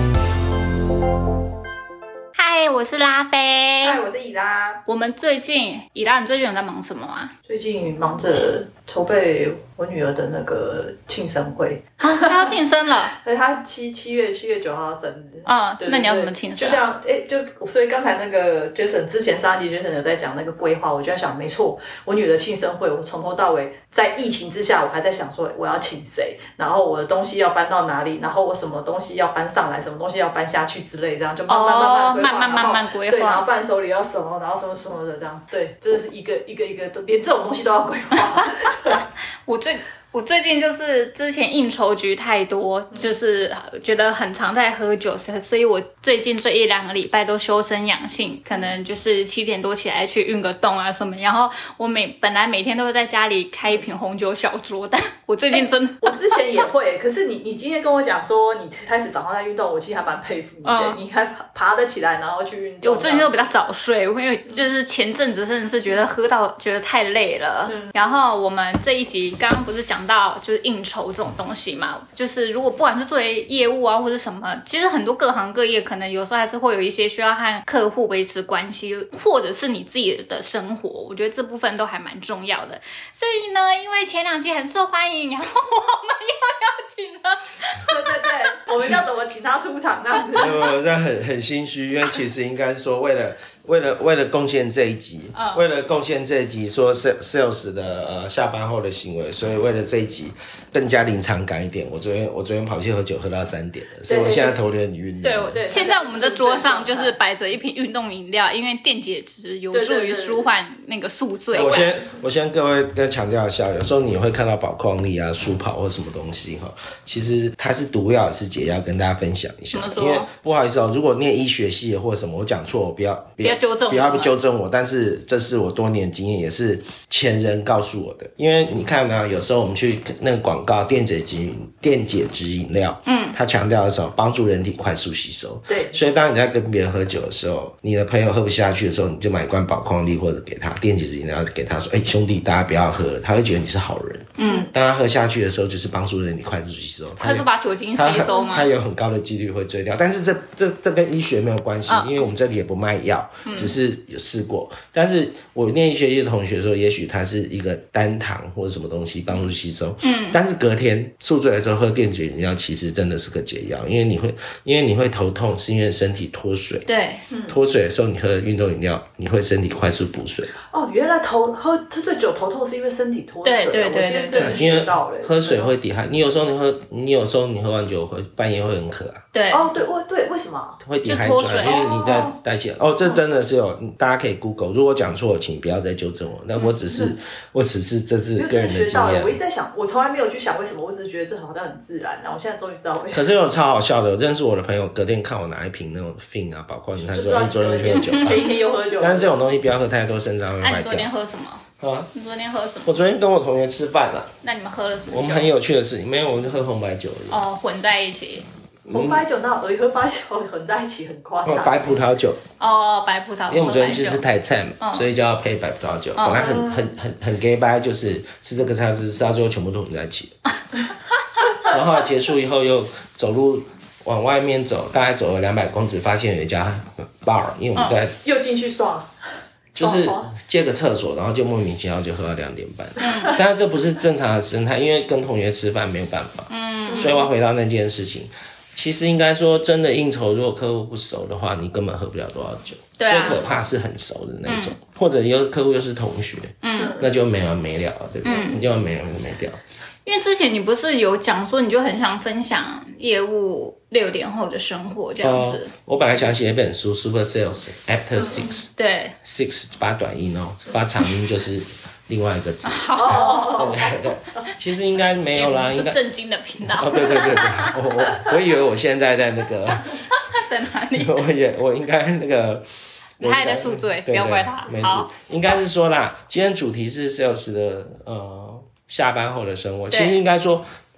嗨，我是拉菲。嗨，我是以拉。我们最近，以拉，你最近有在忙什么啊？最近忙着筹备我女儿的那个庆生会，啊，她 要庆生 了。而她七七月七月九号生日。嗯对，那你要对怎么庆生就？像哎、就所以刚才那个 Jason 之前上一集 Jason 有在讲那个规划，我就在想，没错，我女儿的庆生会，我从头到尾在疫情之下，我还在想说我要请谁，然后我的东西要搬到哪里，然后我什么东西要搬上来，什么东西要搬下去之类，这样就慢慢慢慢哦，规划，慢慢慢慢规对，然后划。伴手礼要什么，然后什么什么的这样，对，真的是一个一个一个都连这种东西都要规划。 我最我最近就是之前应酬局太多，就是呃觉得很常在喝酒，所以所以我最近这一两个礼拜都修身养性，可能就是七点多起来去运个动啊什么。然后我每本来每天都会在家里开一瓶红酒小酌，但我最近真的。我之前也会，可是你你今天跟我讲说你开始早上在运动，我其实还蛮佩服你的，嗯你还爬得起来，然后去运动。我最近都比较早睡，我因为就是前阵子真的是觉得喝到觉得太累了。然后我们这一集刚刚不是讲到就是应酬这种东西嘛，就是如果不管是作为业务啊或者什么，其实很多各行各业可能有时候还是会有一些需要和客户维持关系，或者是你自己的生活，我觉得这部分都还蛮重要的。所以呢，因为前两期很受欢迎，然后我们又邀请了对对对，我们要怎么请他出场这样子？没有，没有这很很心虚，因为其实应该说为了为了为了贡献这一集，嗯为了贡献这一集说 sales sales 的呃下班后的行为，所以为了这一集更加临场感一点。我昨天我昨天跑去喝酒喝到三点了，所以我现在头有点晕对，了我。对现在我们的桌上就是摆着一瓶运动饮料，因为电解质有助于舒缓那个宿醉我感。先我先各位跟强调一下，有时候你会看到宝矿力啊、舒跑或什么东西哈，其实它是毒药，也是解药，跟大家分享一下怎么。说因为不好意思哦，如果念医学系或者什么，我讲错，我不要不不要纠正我不要们纠正我。但是这是我多年经验，也是前人告诉我的。因为你看呢、有时候我们去那个广告电解质饮电解质饮料，嗯，它强调的是什么？帮助人体快速吸收。对所以当你在跟别人喝酒的时候，你的朋友喝不下去的时候，你就买一罐宝矿力或者给他电解质饮料，给他说：“哎、兄弟，大家不要喝了。”他会觉得你是好人。嗯，当他喝下去的时候，就是帮助人体快速吸收。他是把酒 精它吸收吗它？有很高的几率会醉掉，但是这这这跟医学没有关系，嗯因为我们这里也不卖药，只是有试过。但是我念医学系的同学说，也许它是一个单糖或者什么东西帮助吸收，嗯，但是隔天宿醉的时候喝电解饮料，其实真的是个解药，因为你会因为你会头痛，是因为身体脱水，对，脱水的时候你喝运动饮料，你会身体快速补水， 哦，原来头喝喝醉酒头痛是因为身体脱水啊，对对对我今天对真对的因学为到了。喝水会抵汗，你有时候你喝你有时候你喝完酒会半夜会很渴啊。对，哦，对，为对为什么？会抵就海脱转，水因为你在代谢。哦，这真的是有，大家可以 Google。如果讲错，请不要再纠正我。那我只是，我只是这是因为个真的人的学经到了，我一验。直在想，我从来没有去想为什么，我只是觉得这好像很自然，然后我现在终于知道为什可么。是有超好笑的，我认识我的朋友，隔天看我拿一瓶那种 fin 啊，宝矿力，他就知：“说道哎，昨天去喝酒吧。 前一天又喝酒，但是这种东西不要喝太多，肾脏会那、坏你昨掉天。喝什么？啊，你昨天喝什么？我昨天跟我同学吃饭了，那你们喝了什我么们很酒？有趣的事情，没有，我们就喝红白酒而已。哦，混在一起。红白酒那有喝白酒混在一起很夸嗯哦张，。白葡萄酒，哦，白葡萄。因为我们昨天去喝白吃酒嗯台菜嘛，所以就要配白葡萄酒。本来很很很很 gay 掰，就是吃这个菜吃吃到最后全部都混在一起。然后结束以后又走路往外面走，大概走了两百公尺，发现有一家 bar，因为我们嗯在又进去爽，就是哦借个厕所，然后就莫名其妙就喝到两点半。嗯但是这不是正常的生态，因为跟同学吃饭没有办法。嗯，所以我要回到那件事情。其实应该说，真的应酬，如果客户不熟的话，你根本喝不了多少酒。对啊嗯最可怕是很熟的那种，或者又客户又是同学，嗯，那就没完没了了，对不对？嗯你就没完没了。因为之前你不是有讲说，你就很想分享业务六点后的生活这样子。呃我本来想写一本书《Super Sales After Six、对， Six》，发短音哦，发长音就是另外一个 字。哦，对对对，其实应该没有啦，应这该震惊的频道 哦，对对对对，我我我以为我现在在那 个，在哪里？我也我应该那个， 你还在宿醉，对对不要怪他。没事好，，应该是说啦，今天主题是 sales 的呃下班后的生活，其对实应该说。